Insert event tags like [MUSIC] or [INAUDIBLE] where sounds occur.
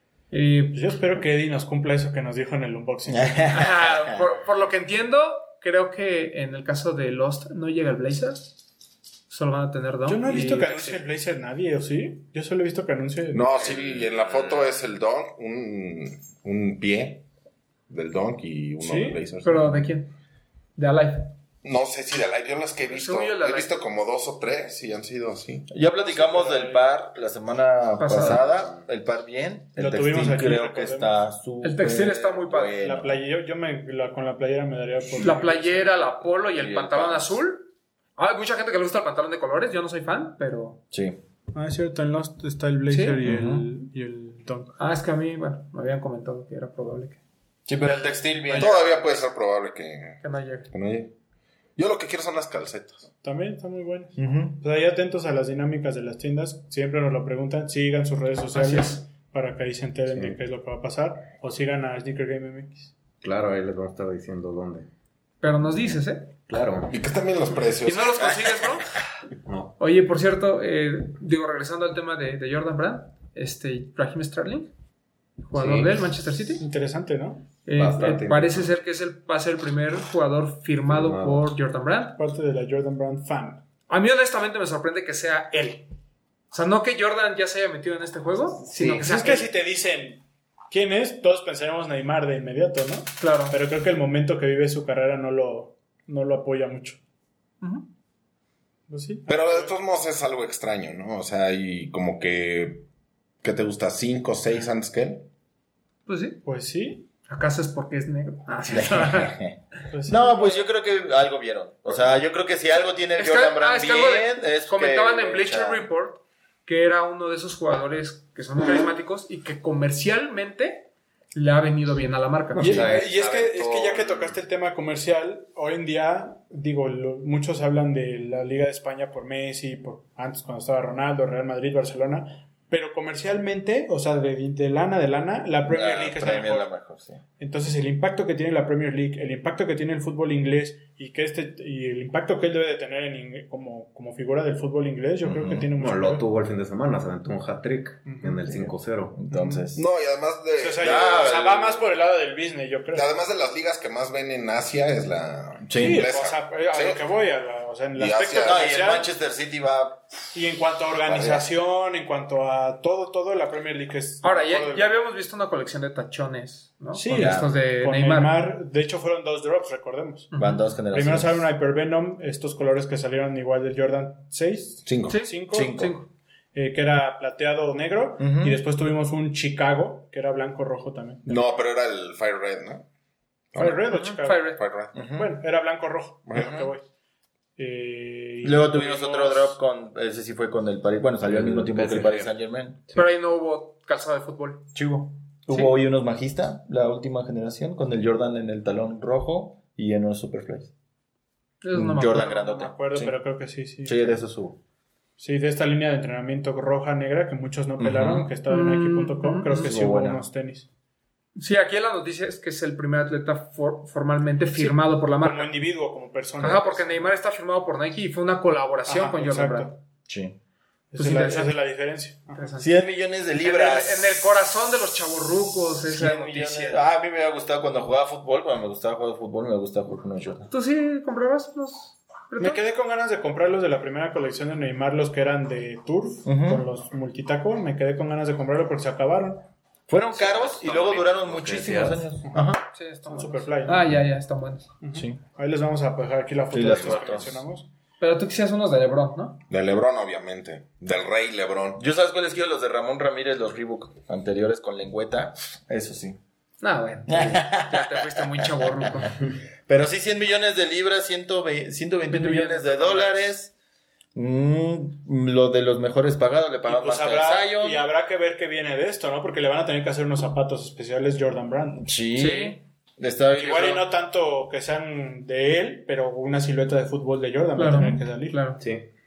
Y, [LAUGHS] Pues yo espero que Eddie nos cumpla eso que nos dijo en el [LAUGHS] unboxing. ah, por, por lo que entiendo, creo que en el caso de Lost no llega el Blazer. Solo van a tener Dom. Yo no he y visto que Textil. anuncie el Blazer nadie, ¿o sí? Yo solo he visto que anuncie... No, sí, y en la foto es el donk, un, un pie del donk y uno ¿Sí? de Blazers. ¿Pero de quién? De Alive. No sé si de la yo las que he visto, Según yo, la he Live. visto como dos o tres y han sido así. Ya platicamos del par la semana Pasada. pasada. El par bien. El Lo textil tuvimos aquí, creo que recordemos. está súper. El textil está muy padre. bueno. La playera, yo, yo me, la- con la playera me daría por... La playera, la polo y el Y el pantalón pan. azul. Ah, Hay mucha gente que le gusta el pantalón de colores. Yo no soy fan, pero. Sí. Ah, es cierto, en Lost está el Blazer Sí. y, el, Ujú. y el Dunk. Ah, es que a mí, bueno, me habían comentado que era probable que, Sí, pero el textil [LAUGHS] bien. Todavía puede ser probable que, que no llegue. que no llegue. Yo lo que quiero son las calcetas. También está muy bueno. Pues ahí atentos a las dinámicas de las tiendas. Siempre nos lo preguntan. Sigan sus redes sociales para que ahí se enteren de qué es lo que va a pasar. O sigan a Sneaker Game MX. Claro, ahí les van a estar diciendo dónde. Pero nos dices, ¿eh? Claro. Y que están bien los precios. Y no los consigues, ¿no? No. [LAUGHS] Oye, por cierto, eh, digo, regresando al tema de, de Jordan Brand, este, Raheem Sterling, jugador Sí. del Manchester City, Interesante, ¿no? eh, Bastante. eh, parece ser que es el, va a ser el primer jugador firmado Firmado. por Jordan Brand. Parte de la Jordan Brand fan. A mí honestamente me sorprende que sea él. O sea, no que Jordan ya se haya metido en este juego, sino que sea es que él. si te dicen quién es, todos pensaremos Neymar de inmediato, ¿no? Claro. Pero creo que el momento que vive su carrera no lo, no lo apoya mucho. Ujú. Pues sí. Pero de todos modos es algo extraño, ¿no? O sea, y como que. ¿Qué te gusta? ¿Cinco o seis antes que él? Pues sí. Pues sí. ¿Acaso es porque es negro? [LAUGHS] Ah, [LAUGHS] sí. Pues sí. [LAUGHS] No, pues yo creo que algo vieron. O sea, yo creo que si algo tiene Es que- Jordan ah, Brand es que bien, algo de- es que, Comentaban en o Bleacher sea, Report que era uno de esos jugadores que son muy carismáticos y que comercialmente le ha venido bien a la marca. Y, sea, y- y es, que, es que ya que aventó- tocaste el tema comercial, hoy en día, digo, lo- muchos hablan de la Liga de España por Messi, por antes cuando estaba Ronaldo, Real Madrid, Barcelona, pero comercialmente, o sea, de, de lana de lana, la Premier la League es Ah, Premier la la mejor. mejor, sí. Entonces, el impacto que tiene la Premier League, el impacto que tiene el fútbol inglés y que este y el impacto que él debe de tener en ing- como, como figura del fútbol inglés, yo creo que Ujú. tiene mucho Bueno, que lo ver. tuvo el fin de semana, se aventó un hat-trick Ujú. en el 5-0. Entonces, No, y además de. O sea, yo- ya, o sea, el- va más por el lado del business, yo creo. Además de las ligas que más ven en Asia es la Sí. Sí, inglesa. o sea, eh, a ah, Sí. lo que voy, a la- o sea, en el Y aspecto hacia- No, y el comercial, Manchester City va. Y en cuanto a organización, en cuanto a todo, todo, la Premier League es... Ahora, todo ya, el- ya habíamos visto una colección de tachones, ¿no? Sí, Con ya. estos de con Neymar. Eh, Neymar. De hecho, fueron dos drops, recordemos. Ujú. Van dos generaciones. Primero salió una Hypervenom, estos colores que salieron igual del Jordan 6, Cinco. Sí, Cinco. cinco. eh, que era plateado o negro. Ujú. Y después tuvimos un Chicago, que era blanco-rojo también. No, pero era el Fire Red, ¿no? ¿Fire Red o Ujú, Chicago? Fire Red. Fire Red. Ujú. Bueno, era blanco-rojo. a lo Ujú. que voy. Eh, y Luego tuvimos Mm, otro drop con. Ese sí fue con el Paris. Bueno, salió al mismo tiempo que el Paris Saint Germain. Pero ahí no hubo calzado de fútbol. Chivo. Sí. Hubo hoy unos Magista, la última generación, con el Jordan en el talón rojo y en unos Superflies. Eso no me acuerdo. Jordan Grandote. No me acuerdo, Sí. pero creo que sí, sí. Sí, de esos hubo. Sí, de esta línea de entrenamiento roja-negra que muchos no pelaron, Ujú. que está en Nike.com, Mm, creo que mm. sí hubo Buena. unos tenis. Sí, aquí la noticia es que es el primer atleta for- formalmente firmado por la Como marca. individuo, como persona. Ajá, porque Neymar está firmado por Nike y fue una colaboración Ajá, con Jordan exacto. Brand. Sí. Esa Pues es la- esa interesante. es la diferencia. Ajá. Interesante. 100 millones de En el, libras. en el corazón de los chavorrucos, esa 100 millones. noticia. Ah, a mí me había gustado cuando jugaba fútbol. Cuando me gustaba jugar fútbol, me gustaba jugar con un Jordan. ¿Tú sí comprabas los Me quedé con ganas de comprar los de la primera colección de Neymar, los que eran de Turf, con los multitaco. Me quedé con ganas de comprarlo porque se acabaron. Fueron caros y luego duraron muchísimos decías. años. Sí, están Son buenos. Superfly. Ah, ya, ya, están buenos. Sí. Ahí les vamos a dejar aquí la foto Sí, de las los que fotos. mencionamos. Pero tú quisieras unos de LeBron, ¿no? De Lebrón, obviamente. Del rey Lebrón. Yo sabes cuáles quiero los de Ramón Ramírez, los Reebok anteriores con lengüeta. Eso sí. No, Ah, [LAUGHS] bueno. Ya te fuiste muy chaborruco. Pero sí, 100 millones de libras, 120, 121 millones de dólares. Mm, lo de los mejores pagados, le Y, pagaban pues más que habrá, a Zion. y habrá que ver qué viene de esto, ¿no? Porque le van a tener que hacer unos zapatos especiales Jordan Brand. Sí. Sí. Está bien. Igual y no tanto que sean de él, pero una silueta de fútbol de Jordan va a Claro. tener que salir. Claro. Sí.